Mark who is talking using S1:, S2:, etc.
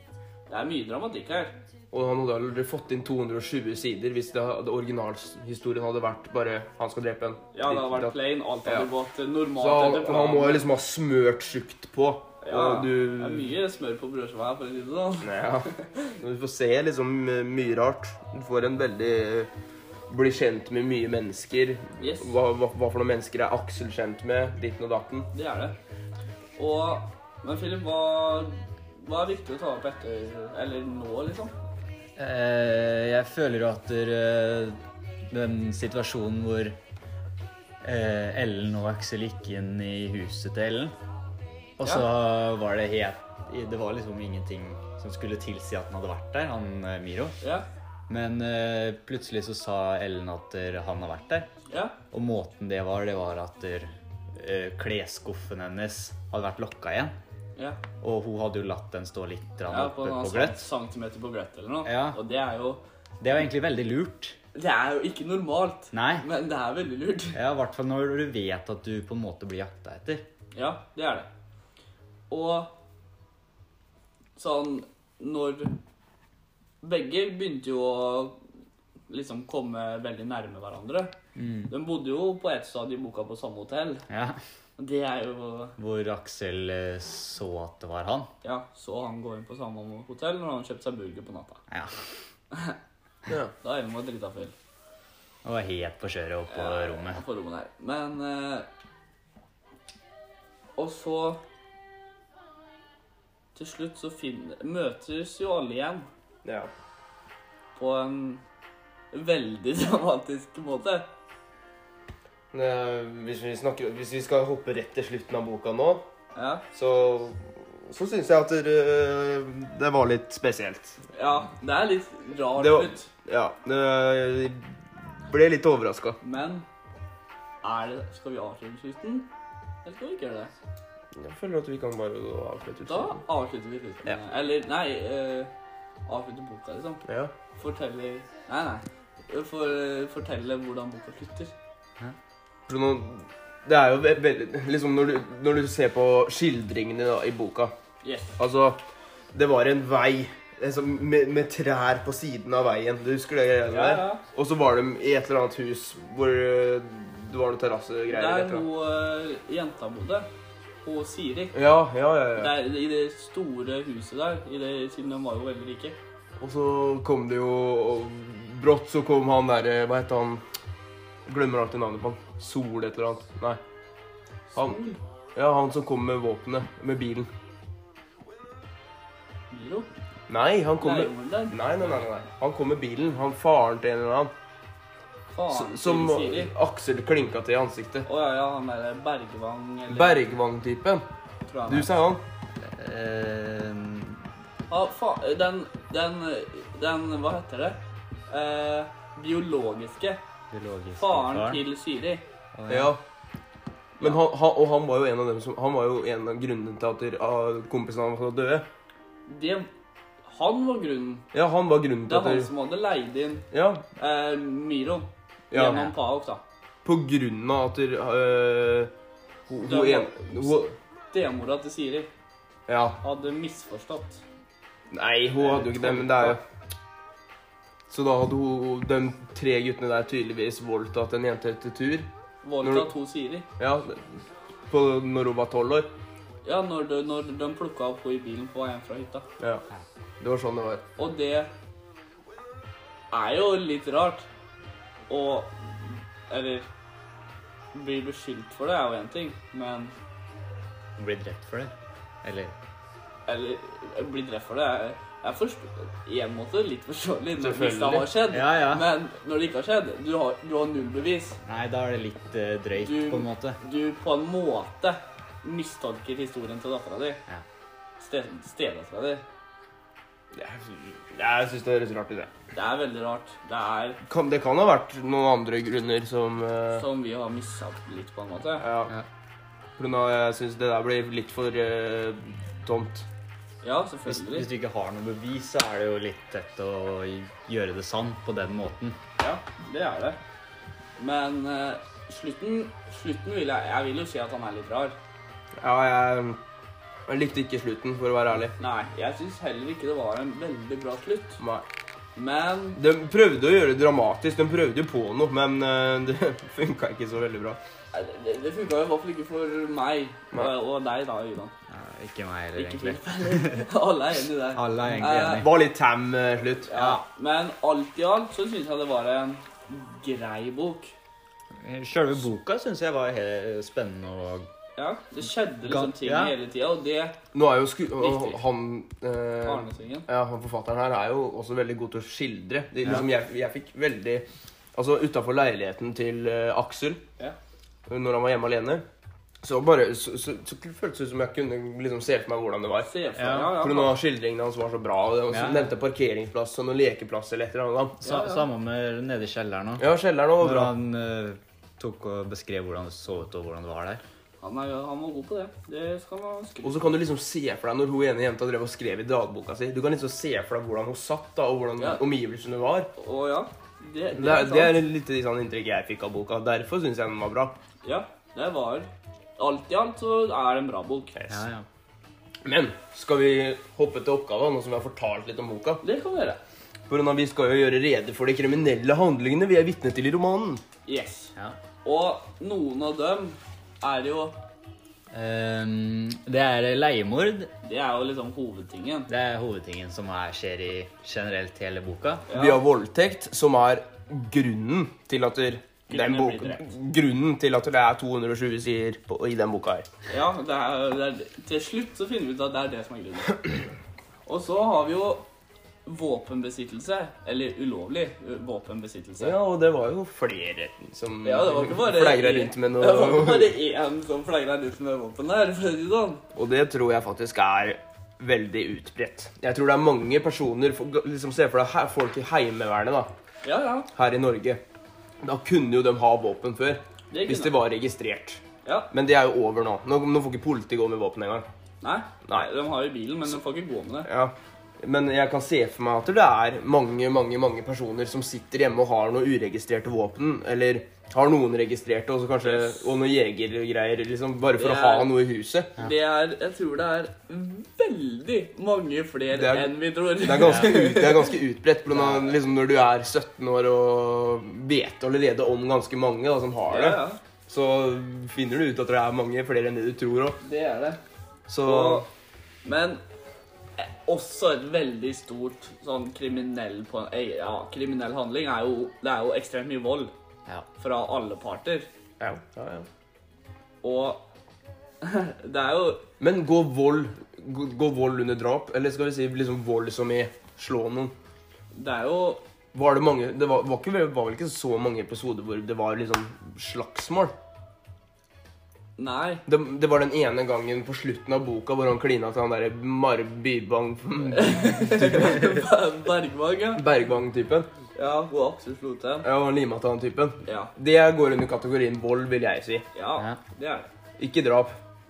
S1: Det er mye dramatikk her.
S2: og han hadde aldri fått inn 220 sider hvis det hadde, originalhistorien hadde vært bare 'han skal drepe en'.
S1: Ja, det har vært plain, alt har
S2: Ja.
S1: gått
S2: Så
S1: normalt
S2: han,
S1: etter
S2: han må jo
S1: planen.
S2: liksom ha smørt tjukt på.
S1: Ja,
S2: og
S1: Det er
S2: du
S1: mye smør på brødskiva her, for å si det sånn.
S2: Ja. Du får se liksom eh, mye rart. Du får en veldig eh, Bli kjent med mye mennesker.
S1: Yes.
S2: Hva, hva, hva for noen mennesker er Aksel kjent med? Ditten og datten.
S1: Det er det. Og, men Philip, hva, hva er viktig å ta opp etter, eller nå, liksom?
S3: Eh, jeg føler jo at eh, den situasjonen hvor eh, Ellen og Aksel gikk inn i huset til Ellen, og så var det helt Det var liksom ingenting som skulle tilsi at han hadde vært der, han eh, Miro.
S1: Ja,
S3: Men eh, plutselig så sa Ellen at eh, han har vært der.
S1: ja,
S3: Og måten det var, det var at eh, klesskuffen hennes hadde vært lokka igjen.
S1: ja.
S3: Og hun hadde jo latt den stå litt grann
S1: Ja, på
S3: oppe
S1: en
S3: på
S1: annen
S3: gløtt.
S1: centimeter på gløtt eller noe.
S3: Ja.
S1: Og det er jo
S3: Det var egentlig veldig lurt.
S1: Det er jo ikke normalt,
S3: Nei.
S1: men det er veldig lurt.
S3: Ja, I hvert fall når du vet at du på en måte blir jakta etter.
S1: Ja, det er det. Og sånn når Begge begynte jo å liksom komme veldig nærme hverandre.
S3: Mm.
S1: De bodde jo på ett stadium i boka på samme hotell.
S3: Ja.
S1: Det er jo
S3: Hvor Aksel eh, så at det var han.
S1: Ja, så han går inn på samme hotell når han kjøpte seg burger på natta.
S3: Ja.
S2: Ja.
S1: Da er vi med drita full.
S3: Og var helt på kjøret oppe på
S1: Ja,
S3: rommet.
S1: på rommet der. Men eh, Og så Til slutt så finner, møtes jo alle igjen
S2: ja.
S1: på en veldig dramatisk måte.
S2: Eh, Hvis, vi snakker, hvis vi skal hoppe rett til slutten av boka nå,
S1: Ja.
S2: så så syns jeg at eh, det var litt spesielt.
S1: ja det er litt rart
S2: Det var-
S1: ut,
S2: Ja. eh, Jeg ble litt overraska.
S1: men er det, skal vi avslutte slutten? Eller skal vi ikke gjøre det?
S2: Jeg føler at vi kan bare avslutte.
S1: Da avslutter vi slutten.
S2: Ja.
S1: Eller nei eh, Avslutte boka, liksom.
S2: Ja.
S1: Fortelle Nei, nei. For, eh, fortelle hvordan boka slutter.
S2: For noen- Det er jo ve- veldig liksom når, du, når du ser på skildringene da, i boka
S1: Yes.
S2: Altså, det var en vei liksom, med, med trær på siden av veien. Du husker det greiene
S1: Ja,
S2: der?
S1: ja.
S2: Og så var de i et eller annet hus hvor øh, det var noen terrassegreier. eller et eller
S1: Der hun
S2: annet.
S1: eh, jenta bodde, hun Siri
S2: Ja, ja, ja. ja.
S1: der, I det store huset der, i det, siden de var jo veldig rike.
S2: Og så kom det jo og Brått så kom han derre Hva heter han? Glemmer alltid navnet på han. Sol et eller annet. Nei. Han, ja, han som kom med våpenet. Med bilen.
S1: Miro.
S2: Nei, han kom med
S1: Leiemorderen der.
S2: Nei, nei, nei, nei. Han kom med bilen. Han faren til en eller annen.
S1: Faen,
S2: s- Som
S1: til Siri.
S2: Aksel klinka til i ansiktet.
S1: Å ja, ja, han derre Bergvang eller
S2: Bergvang-typen.
S1: tror jeg han
S2: Du
S1: er.
S2: sa han.
S3: Eh,
S1: Ja, faen, den Den, den Hva heter det? Eh, biologiske
S3: Biologisk
S1: faren til Siri.
S3: Å, ja.
S2: Ja. Men han, han, og han var jo en av dem som Han var jo en av grunnene til at der- av kompisene hans var døde.
S1: Det, han var grunnen.
S2: Ja, han var grunnen
S1: Det
S2: til
S1: er
S2: at
S1: han
S2: der-
S1: som hadde leid inn
S2: Ja,
S1: eh, Miro
S2: Ja.
S1: gjennom Paok, da.
S2: på grunn av at der, øh, hun, hun
S1: Det
S2: en, hun,
S1: Stemora til Siri
S2: Ja.
S1: hadde misforstått.
S2: Nei, hun hadde jo ikke det, men det er jo Så da hadde hun de tre guttene der tydeligvis voldtatt en jente etter tur. Når
S1: Voldta
S2: du-
S1: to Siri.
S2: Ja, på, når hun var tolv år.
S1: Ja, når de, når de plukka opp henne i bilen på vei hjem fra hytta.
S2: Ja. Det var sånn det var.
S1: Og det er jo litt rart å Eller bli beskyldt for det er jo én ting, men
S3: Hun ble drept for det. Eller
S1: Eller bli drept for det er jeg forstår, i en måte litt forståelig når hvis det
S2: Selvfølgelig.
S1: har skjedd,
S3: Ja, ja.
S1: men når det ikke har skjedd Du har, du har null bevis.
S3: Nei, da er det litt eh, drøyt,
S1: Du-
S3: på en måte.
S1: Du på en måte mistolker historien til dattera di.
S3: Ja.
S1: Ste, Stedattera di.
S2: Jeg syns det høres rart ut, det.
S1: Det er veldig rart. Det er
S2: Kan, det kan ha vært noen andre grunner som eh,
S1: som vi har missa litt, på en måte.
S2: Ja.
S3: Ja.
S2: For nå, jeg syns det der blir litt for eh, tomt.
S1: Ja,
S3: Hvis, hvis
S1: selvfølgelig.
S3: du ikke har noe bevis, så er det jo litt tett å gjøre det sant på den måten.
S1: Ja, det er det. Men eh, slutten Slutten vil jeg Jeg vil jo si at han er litt rar.
S2: Ja, jeg, jeg likte ikke slutten, for å være ærlig.
S1: Nei, jeg syns heller ikke det var en veldig bra slutt.
S2: Nei.
S1: Men
S2: De prøvde å gjøre det dramatisk, de prøvde jo på noe, men eh, det funka ikke så veldig bra.
S1: Nei, det- eh, det, det funka i hvert fall ikke for meg
S2: Nei.
S1: og, og deg, da, Ivan.
S3: Nei, ikke meg heller,
S1: Ikke
S3: egentlig.
S1: Filip. Alle er enig der.
S3: Alle er egentlig
S1: Eh,
S3: enige.
S2: Var litt tam eh, slutt.
S1: Ja. Men alt i alt så syns jeg det var en grei bok.
S3: Sjølve boka syns jeg var he- spennende og
S1: Ja, Det skjedde
S3: Ga-
S1: liksom ting
S3: ja.
S1: hele tida, og det
S2: Nå er jo sku...
S1: Riktig.
S2: Han eh,
S1: Arnesvingen.
S2: ja, han forfatteren her er jo også veldig god til å skildre. Det, liksom, jeg, jeg fikk veldig Altså utafor leiligheten til eh, Aksel,
S1: Ja.
S2: når han var hjemme alene, så bare Så, så, så føltes det ut som jeg kunne liksom se for meg hvordan det var.
S1: Se for
S3: Ja,
S1: ja, ja,
S2: For noen av skildringene hans var så bra. Og det var-
S3: Ja.
S2: Nevnte parkeringsplass og noen lekeplass eller et eller annet.
S3: Sa,
S1: Ja, ja.
S3: Samme med nede i kjelleren òg.
S2: Ja, kjelleren var
S3: Når
S2: bra.
S3: han eh, tok og beskrev hvordan det så ut og hvordan det var der.
S1: Han, er, han var god på det. Det skal man skryte
S2: Og så kan du liksom se for deg når hun ene jenta drev og skrev i dagboka si. Du kan liksom se for deg hvordan hun satt, da, og hvordan
S1: Ja.
S2: omgivelsene var.
S1: Og ja, det, det,
S2: Det, er- det
S1: sant.
S2: er litt det sånn inntrykk jeg fikk av boka. Derfor syns jeg den var bra.
S1: Ja, det var Alt i alt så er det en bra bok.
S3: Ja, ja.
S2: Men skal vi hoppe til oppgava nå som vi har fortalt litt om boka?
S1: Det kan være.
S2: For nå, vi skal jo gjøre rede for de kriminelle handlingene vi er vitne til i romanen.
S1: Yes.
S3: ja.
S1: Og noen av dem er jo
S3: Ehm, det er leiemord.
S1: Det er jo liksom hovedtingen.
S3: Det er hovedtingen som er, skjer i generelt hele boka.
S2: Vi har voldtekt, som er grunnen til at der, den
S1: Grunnen
S2: boka-
S1: blir drept.
S2: Grunnen til at det er 220 sider på, i den boka her.
S1: Ja, det er, det er, til slutt så finner vi ut at det er det som er grunnen. Og så har vi jo våpenbesittelse. Eller ulovlig ø, våpenbesittelse.
S2: Ja, og det var jo flere som
S1: Ja, det var ikke bare
S2: flagra rundt med
S1: Det var ikke
S2: noe.
S1: bare én som flagra rundt med våpen der, for å si det sånn.
S2: Og det tror jeg faktisk er veldig utbredt. Jeg tror det er mange personer for- liksom Se for deg he- folk i Heimevernet da,
S1: Ja, ja.
S2: her i Norge. Da kunne jo de ha våpen før,
S1: Det
S2: hvis
S1: kunne
S2: det var registrert.
S1: ja.
S2: Men det er jo over nå. Nå, nå får ikke politiet gå med våpen engang.
S1: Nei,
S2: Nei.
S1: de har jo bilen, men de får ikke gå med det.
S2: Ja. Men jeg kan se for meg at det er mange mange, mange personer som sitter hjemme og har noen uregistrerte våpen. Eller har noen registrerte, og, så kanskje, og noen jegergreier. Liksom, bare for
S1: Det
S2: å
S1: er-
S2: ha noe i huset.
S1: Det er, Jeg tror det er veldig mange
S2: Det
S1: flere
S2: er-
S1: enn vi tror.
S2: Det er ganske, ut, det er ganske utbredt. Blant annet liksom, når du er 17 år og vet allerede om ganske mange da, som har
S1: ja,
S2: det,
S1: ja,
S2: så finner du ut at det er mange flere enn det du tror òg.
S1: det er det.
S2: Så
S1: Og, men eh, også et veldig stort sånn kriminell på, eh, ja, kriminell handling er jo, det er jo ekstremt mye vold
S3: Ja.
S1: fra alle parter.
S2: ja, ja, ja.
S1: Og det er jo
S2: Men går vold, gå- går vold under drap? Eller skal vi si liksom vold som i slå noen?
S1: Det er jo
S2: Var det mange Det var, var, ikke, vel- var vel ikke så mange episoder hvor det var liksom slagsmål?
S1: Nei.
S2: Det, det var den ene gangen på slutten av boka hvor han klina til han derre Mare Bybang
S1: Bergvang, ja.
S2: Bergvang-typen.
S1: Ja, hun Aksel Flotheim.
S2: Ja, og han lima til han typen.
S1: Ja.
S2: Det går under kategorien vold, vil jeg si.
S1: ja,
S3: Ja.
S1: det er det.
S2: Ikke drap.